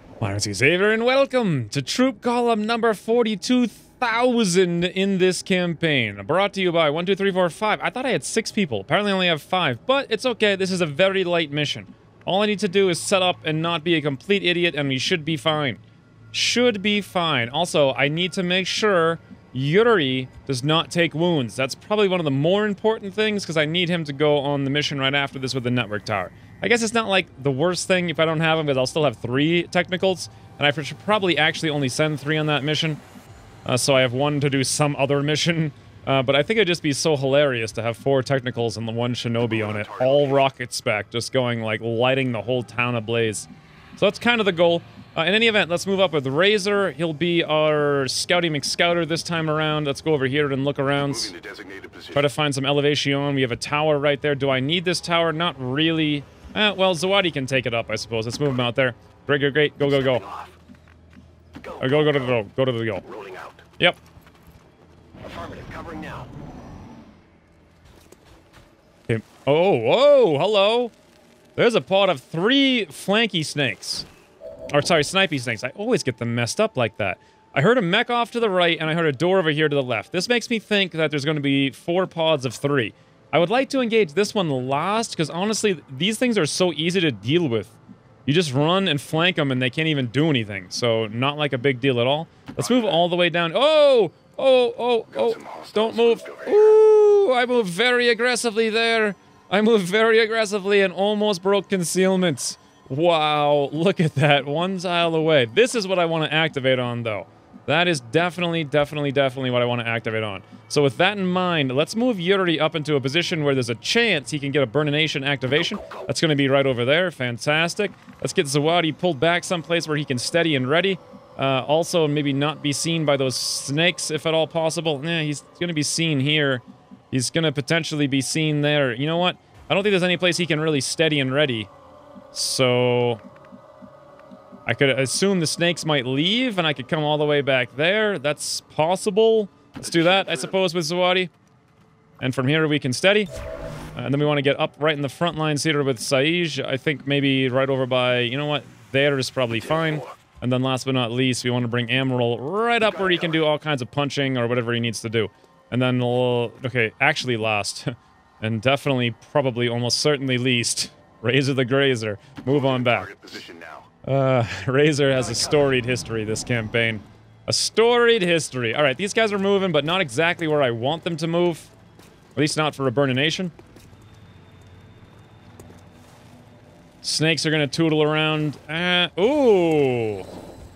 Marcy Xavier, and welcome to Troop Column number 42,000 in this campaign. Brought to you by 1, 2, 3, 4, 5. I thought I had 6 people. Apparently I only have 5, but it's okay. This is a very light mission. All I need to do is set up and not be a complete idiot, and we should be fine. Should be fine. Also, I need to make sure Yuri does not take wounds. That's probably one of the more important things, because I need him to go on the mission right after this with the network tower. I guess it's not like the worst thing if I don't have them because I'll still have three technicals, and I should probably actually only send three on that mission. Uh, so I have one to do some other mission. Uh, but I think it'd just be so hilarious to have four technicals and the one shinobi on it, all rocket spec, just going like lighting the whole town ablaze. So that's kind of the goal. Uh, in any event, let's move up with Razor. He'll be our Scouty McScouter this time around. Let's go over here and look around. Try to find some elevation. We have a tower right there. Do I need this tower? Not really. Uh, well, Zawadi can take it up, I suppose. Let's move him out there. Great, great, great. Go, go, go. Or go, go to the go. Go to the go. Yep. Affirmative, covering now. Okay. Oh, whoa, hello. There's a pod of three flanky snakes. Or, sorry, snipey snakes. I always get them messed up like that. I heard a mech off to the right, and I heard a door over here to the left. This makes me think that there's going to be four pods of three. I would like to engage this one last, because honestly, these things are so easy to deal with. You just run and flank them, and they can't even do anything. So, not like a big deal at all. Let's move all the way down. Oh! Oh, oh, oh. Don't move. Ooh, I moved very aggressively there. I moved very aggressively and almost broke concealment. Wow, look at that. One tile away. This is what I want to activate on, though. That is definitely, definitely, definitely what I want to activate on. So with that in mind, let's move Yuri up into a position where there's a chance he can get a Burnination activation. That's going to be right over there. Fantastic. Let's get Zawadi pulled back someplace where he can steady and ready. Uh, also, maybe not be seen by those snakes, if at all possible. Nah, he's going to be seen here. He's going to potentially be seen there. You know what? I don't think there's any place he can really steady and ready. So... I could assume the snakes might leave, and I could come all the way back there. That's possible. Let's do that, I suppose, with Zawadi. And from here, we can steady. Uh, and then we want to get up right in the front lines here with Saij. I think maybe right over by... You know what? There is probably fine. And then last but not least, we want to bring Amaral right up where he can do all kinds of punching or whatever he needs to do. And then, okay, actually last, and definitely, probably, almost certainly least, Razor the Grazer. Move on back. Uh, Razor has a storied history this campaign. A storied history. All right, these guys are moving, but not exactly where I want them to move. At least not for a Burnination. Snakes are going to tootle around. Uh, ooh.